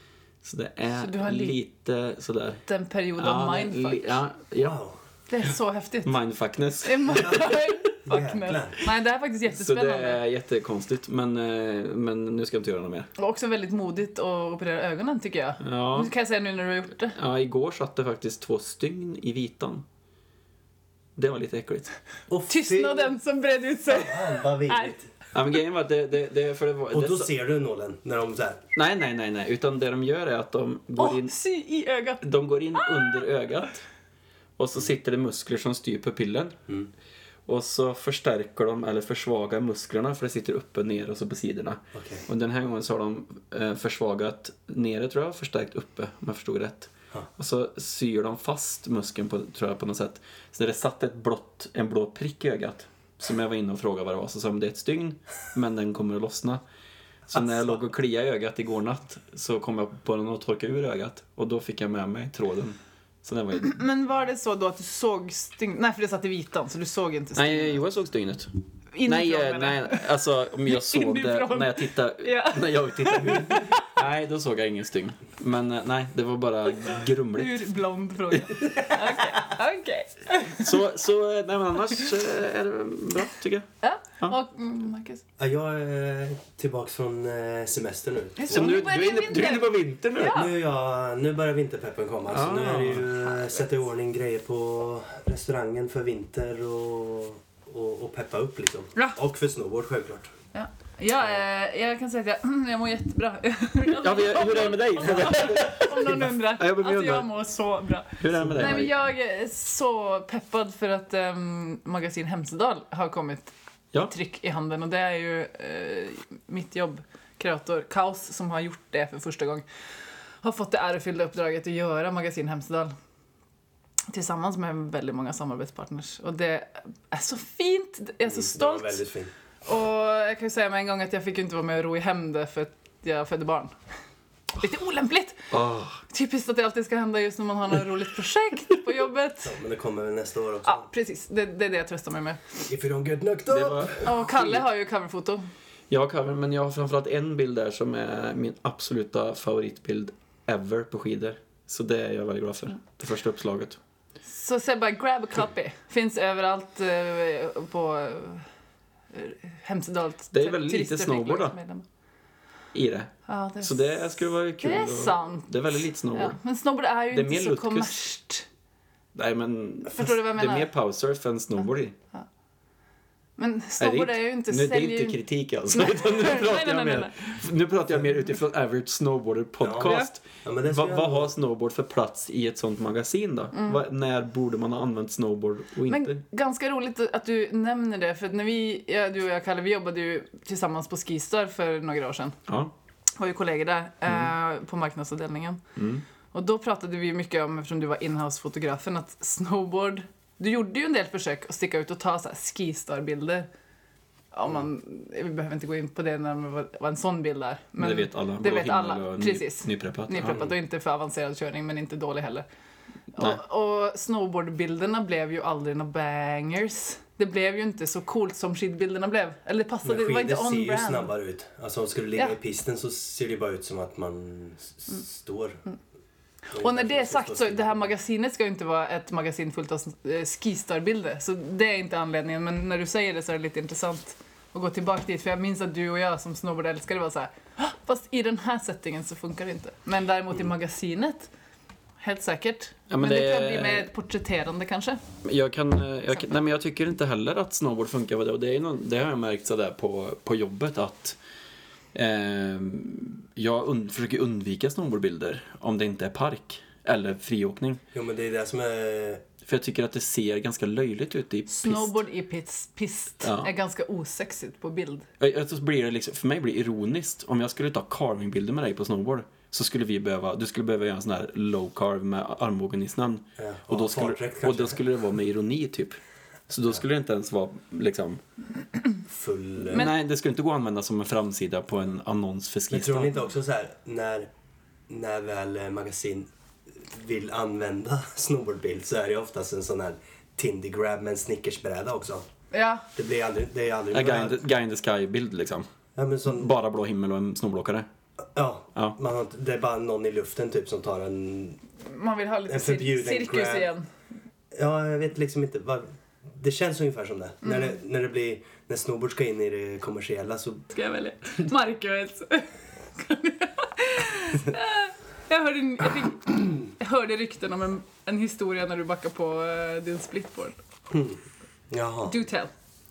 Så det är Så du har li- lite sådär. Den perioden Ja, det- mindfuck. li- ja, ja. Wow. Det är så häftigt. mindfuckness. Det är mindfuckness. Jäklar. Nej, det här är faktiskt Så det jättespännande. är jättekonstigt men, eh, men nu ska jag inte göra något mer. Det var också väldigt modigt att operera ögonen tycker jag. Ja, Det kan jag säga nu när du har gjort det. ja, igår satt det faktiskt två stygn i vitan. Det var lite äckligt. Och fy Tystnaden som bredde ut sig. Fan vad vidrigt. Ja, men grejen var att det, det, det, för det var... Och det, då sa- ser du nålen när de så här. Nej, nej, nej, nej. Utan det de gör är att de går Åh, in, sy i ögat! de går in under ögat. Och så sitter det muskler som styr pupillen. Och så förstärker de eller försvagar musklerna för det sitter uppe, ner och så på sidorna. Okej. Och den här gången så har de eh, försvagat nere tror jag och förstärkt uppe om jag förstod rätt. Och så syr de fast muskeln på, tror jag på något sätt. Så när det satt ett blått, en blå prick i ögat som jag var inne och frågade vad det var så sa de det är ett stygn men den kommer att lossna. Så när jag låg och kliade i ögat igår natt så kom jag på den och torkade ur ögat och då fick jag med mig tråden. Så den var ju... Men var det så då att du såg stygn... Nej, för det satt i vitan så du såg inte stygn. Nej, Johan såg stygnet. Nej, Inifrån, eh, eller? nej, alltså om jag såg det Inifrån. när jag tittade, Ja. när jag tittade ut. Nej, då såg jag ingen stygn. Men eh, nej, det var bara grumligt. Hur blond fråga. Okej, okej. Så, så eh, nej, men annars eh, är det bra tycker jag. Ja. Och mm, Marcus? Ja, jag är tillbaks från eh, semester nu. Det är så. Som Nu du, du, börjar är inne, du är inne på vintern nu. Ja. Ah. Nu, är jag, nu börjar vinterpeppen komma. Så nu är det ju eh, sätta i ordning grejer på restaurangen för vinter och, och, och peppa upp liksom. Ja. Och för snowboard självklart. Ja. Jag, eh, jag kan säga att jag, jag mår jättebra. Ja, vi, hur är det med dig? Om någon undrar. Ja, jag blir Alltså jag beundrad. mår så bra. Hur är det med dig? Nej, men Marie? jag är så peppad för att ehm, magasin Hemsedal har kommit Ja. tryck i handen och det är ju eh, mitt jobb, kreator Kaos, som har gjort det för första gången. Har fått det ärofyllda uppdraget att göra magasin Hemsedal tillsammans med väldigt många samarbetspartners och det är så fint, jag är så Den Mm, var stolt. väldigt fin. Och jag kan ju säga med en gång att jag fick ju inte vara med och ro i hem det för att jag födde barn. Lite olämpligt! Åh, Typiskt att det alltid ska hända just när man har något roligt projekt på jobbet. Men det kommer väl nästa år också. Ja, Typ. precis. Det, det är det jag tröstar mig med. If you don't get knocked det up! var, Och Kalle har ju coverfoto. jag har cover, men jag har framförallt en bild där som är min absoluta favoritbild ever på skidor. Så det är jag väldigt glad för. Det första uppslaget. Så säg bara grab a copy. Finns överallt eh, på eh, Hemsedal. Det är väldigt lite snowboard, då. I det. Ja, det är, Så det skulle vara kul. Det är att- sant. Det är väldigt lite snowboard. Ja. Men snowboard är ju Det är inte mer så lutkus. kommersiellt. Nej men... Förstår du vad jag menar? Det är mer powersurf än snowboard i. Men Nej, det snowboard är ju inte... nu, Det säljer är ju- inte kritik alltså. Utan nu, pratar nej, nej, jag nej, mer, nu pratar jag mer utifrån Average Snowboarder Podcast. Ja, men det ska Vad jag- vad har snowboard för plats i ett sånt magasin då? Vad- när borde man ha använt snowboard och inte? Mm. Men ganska roligt att du nämner det, för att när vi, ja, du och jag Kalle, vi jobbade ju tillsammans på Skistar för några år sedan. Ja. Var ju kollegor där Mm. eh, på marknadsavdelningen. Och då pratade vi mycket om, eftersom du var inhouse-fotografen, att snowboard... Du gjorde ju en del försök att sticka ut och ta så här Skistar-bilder. Ja, man, vi behöver inte gå in på det när det var- var en sån bild där. Men det vet alla. Det Blå vet himmel alla, och ny- precis. Nypreppat. Nypreppat och inte för avancerad körning, men inte dålig heller. Nej. Och, och snowboardbilderna blev ju aldrig några bangers. Det blev ju inte så coolt som skidbilderna blev. Eller det Men passade, det var inte skidor ser ju on-brand. snabbare ut. Alltså ska du ligga Ja. Mm. i pisten så ser det bara ut som att man s- s- står. Och när det är Man ska sagt stå så, det här magasinet ska ju inte vara ett magasin fullt av eh, skistarbilder. Så det är inte anledningen, men när du säger det så är det lite intressant att gå tillbaka dit. För jag minns att du och jag som snowboardälskare var så här, "Hå, fast i den här settingen så funkar det inte. Men däremot Mm. i magasinet, helt säkert. men men, det, det kan är- bli mer porträtterande kanske. Jag kan, eh, jag, kan- nej men jag tycker inte heller att snowboard funkar på det och det, är någon, det har jag märkt sådär på, på jobbet att eh, jag und, försöker undvika snowboardbilder om det inte är park eller friåkning. Jo men det är det som är... För jag tycker att det ser ganska löjligt ut i pist. Snowboard i pist, pist Ja. är ganska osexigt på bild. Jag- jag- Så blir det liksom, för mig blir det ironiskt. Om jag skulle ta carvingbilder med dig på snowboard så skulle vi behöva, du skulle behöva göra en sån här low carve med armbågen i snön. eh, Ja, och, då och skulle, farträck och då kanske. skulle det vara med ironi typ. Så då skulle det inte ens vara liksom full... eh, Men, Men- Nej, det skulle inte gå att använda som en framsida på en annons för tror ni Skistar. inte också så här när, när väl eh, magasin vill använda snowboardbild så är det oftast en sån här Tindy grab med en snickersbräda också. Ja, Det blir aldrig... Det är aldrig... En guy in the- guy in the sky-bild liksom. ja, men sån, Bara blå himmel och en snowblåkare. ja, Ja. Man har, inte- det är bara någon i luften typ som tar en... man vill ha lite En cir- förbjuden cirkus grab. igen. Ja, jag vet liksom inte. Vad, det känns ungefär som det. När, det, när det blir... När snowboard ska in i det kommersiella så Ska jag välja? Marcus. jag, hörde, en- jag, fick, jag hörde rykten om en, en historia när du backade på eh, din splitboard. Jaha. Do tell.